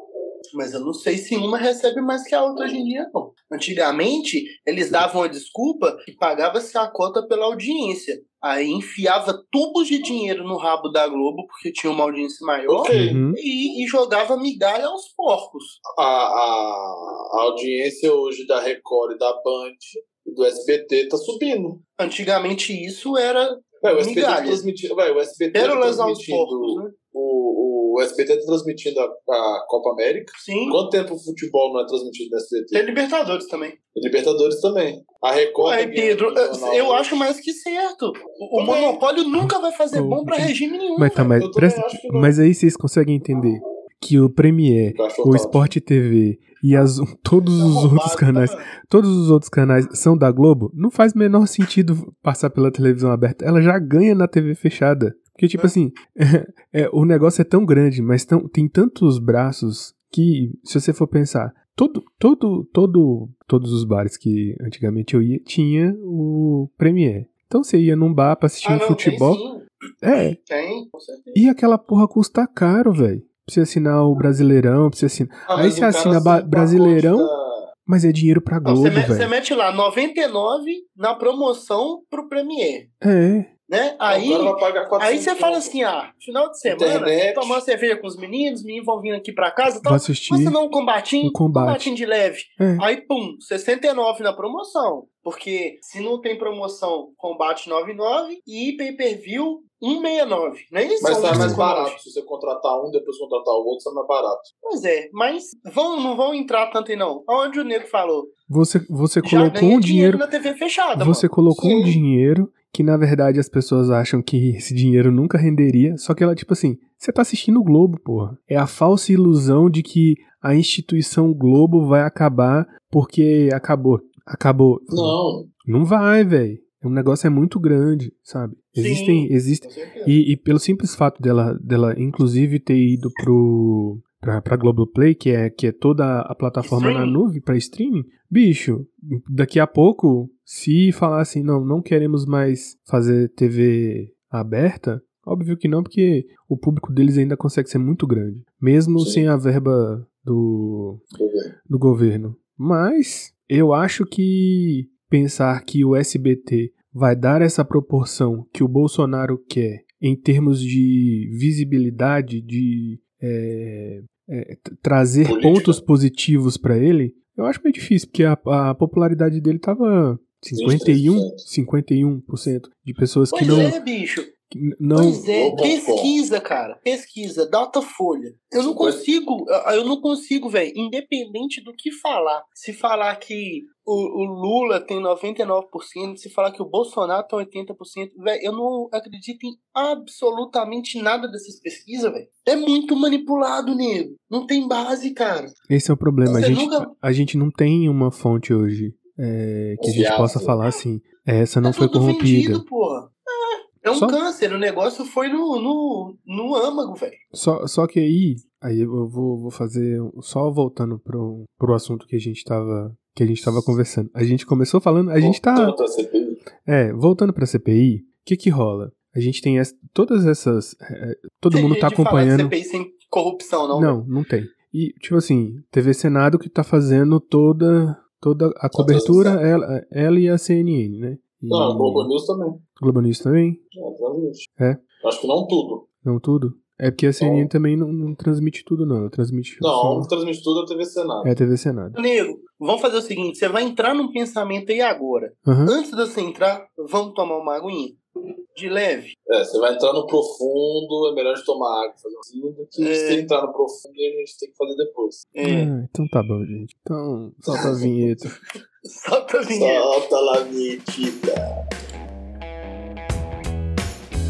mas eu não sei se uma recebe mais que a outra hoje em dia, não. Antigamente, eles davam a desculpa que pagava-se a cota pela audiência. Aí enfiava tubos de dinheiro no rabo da Globo, porque tinha uma audiência maior, Ok. Uhum. e, e jogava migalha aos porcos. a, a, a audiência hoje da Record e da Band e do SBT tá subindo. Antigamente isso era Véi, o SBT tá Migalha. transmitindo, véi, o SBT tá pérolas aos transmitindo porcos, né? o, o SBT tá transmitindo a, a Copa América. Sim. Quanto tempo o futebol não é transmitido no SBT? Tem Libertadores também. E Libertadores também. A Record. Ué, tá ganhando Pedro, regional eu hoje. acho mais que certo. O, o Também. monopólio nunca vai fazer bom pra regime nenhum. Mas tá, mas, Eu também presta- acho que não. mas aí vocês conseguem entender que o Premiere, Cachorro o tá Sport TV e as, um, Tá todos os outros canais, todos os outros canais são da Globo, não faz o menor sentido passar pela televisão aberta. Ela já ganha na TV fechada. Porque, tipo assim, é, o negócio é tão grande, mas tão- tem tantos braços que, se você for pensar, todo, todo, todo, todos os bares que antigamente eu ia tinha o Premiere. Então você ia num bar pra assistir Ah, um não, futebol. É, Tem, sim. tem, com certeza. e aquela porra custa caro, velho. Pra você assinar o Brasileirão, pra você assinar. Ah, aí mas você o cara assina ba- assina o né? pacote Brasileirão? da- Mas é dinheiro pra Não, Globo, você, me- você velho. mete lá 99 na promoção pro Premier, É. né? Aí, o cara vai pagar 400 aí você fala conto. assim, ah, final de semana, Internet. tomar uma cerveja com os meninos, menino vão vir aqui pra casa, e Vou tal. assistir. Mas não um combatinho, Um combate. combatinho de leve. É. Aí, pum, 69 na promoção. Porque se não tem promoção, combate 99 e pay-per-view 169. Não é isso? Mas sai mais 1,69. barato. Se você contratar um, depois contratar o outro, sai mais barato. Pois é, mas vão, não vão entrar tanto aí não. Onde o Nego falou, Você, você já colocou ganha um dinheiro. na TV fechada, Você mano. colocou um Sim. dinheiro que, na verdade, as pessoas acham que esse dinheiro nunca renderia. Só que ela, tipo assim, você tá assistindo o Globo, porra. É a falsa ilusão de que a instituição Globo vai acabar porque acabou. Acabou. Não. Não vai, velho. O negócio é muito grande, sabe? Sim. Existem, existem, Com certeza. E, e pelo simples fato dela, dela inclusive, ter ido pro, pra, pra Globoplay, que é, que é toda a plataforma na Streaming. nuvem, pra streaming, bicho, daqui a pouco, se falar assim, não, não queremos mais fazer TV aberta, óbvio que não, porque o público deles ainda consegue ser muito grande, mesmo Sim. sem a verba do, Deixa eu ver. do governo. Mas eu acho que pensar que o SBT vai dar essa proporção que o Bolsonaro quer em termos de visibilidade, de é, é, t- trazer Política. pontos positivos para ele, eu acho meio difícil, porque a, a popularidade dele tava 51, 51% de pessoas que Pois não, é, bicho. que n- não Pois é, Globo.com. pesquisa, cara. Pesquisa, data folha. Eu não Cinquenta- consigo, eu não consigo, velho. Independente do que falar. Se falar que o, o Lula tem 99%, se falar que o Bolsonaro tem 80%, velho, eu não acredito em absolutamente nada dessas pesquisas, velho. É muito manipulado, nego. Não tem base, cara. Esse é o problema. A Você gente, nunca- a gente não tem uma fonte hoje é, que a gente Confiável. possa falar assim, essa não é foi tudo corrompida. vendido, porra. É, é um Só- câncer. O negócio foi no, no, no âmago, velho. Só, só que aí, aí eu vou, vou fazer, um- só voltando pro, pro assunto que a gente tava que a gente tava conversando. A gente começou falando, a gente tá, Voltando pra CPI. é, voltando pra CPI, o que que rola? A gente tem essa- todas essas, é, todo Tem mundo tá gente falar de acompanhando. CPI sem corrupção, não. né? Não, não tem. E, tipo assim, TV Senado que tá fazendo toda, toda a cobertura, ela, ela e a CNN, né? E Não, o Globo News também. Globo News também? É, transmite. É. Acho que não tudo. Não tudo? É porque a CNN também não, não transmite tudo, não. Ela transmite. Não, só- transmite tudo a TV Senado. É a TV Senado. Nego, vamos fazer o seguinte: você vai entrar num pensamento aí agora. Aham. Antes de você entrar, vamos tomar uma aguinha. De leve. É, você vai entrar no profundo, é melhor de tomar água, fazer um do que É. você entrar no profundo e a gente tem que fazer depois. É, Ah, então tá bom, gente. Então, solta a vinheta. Só pra vinheta. Solta lá, metida.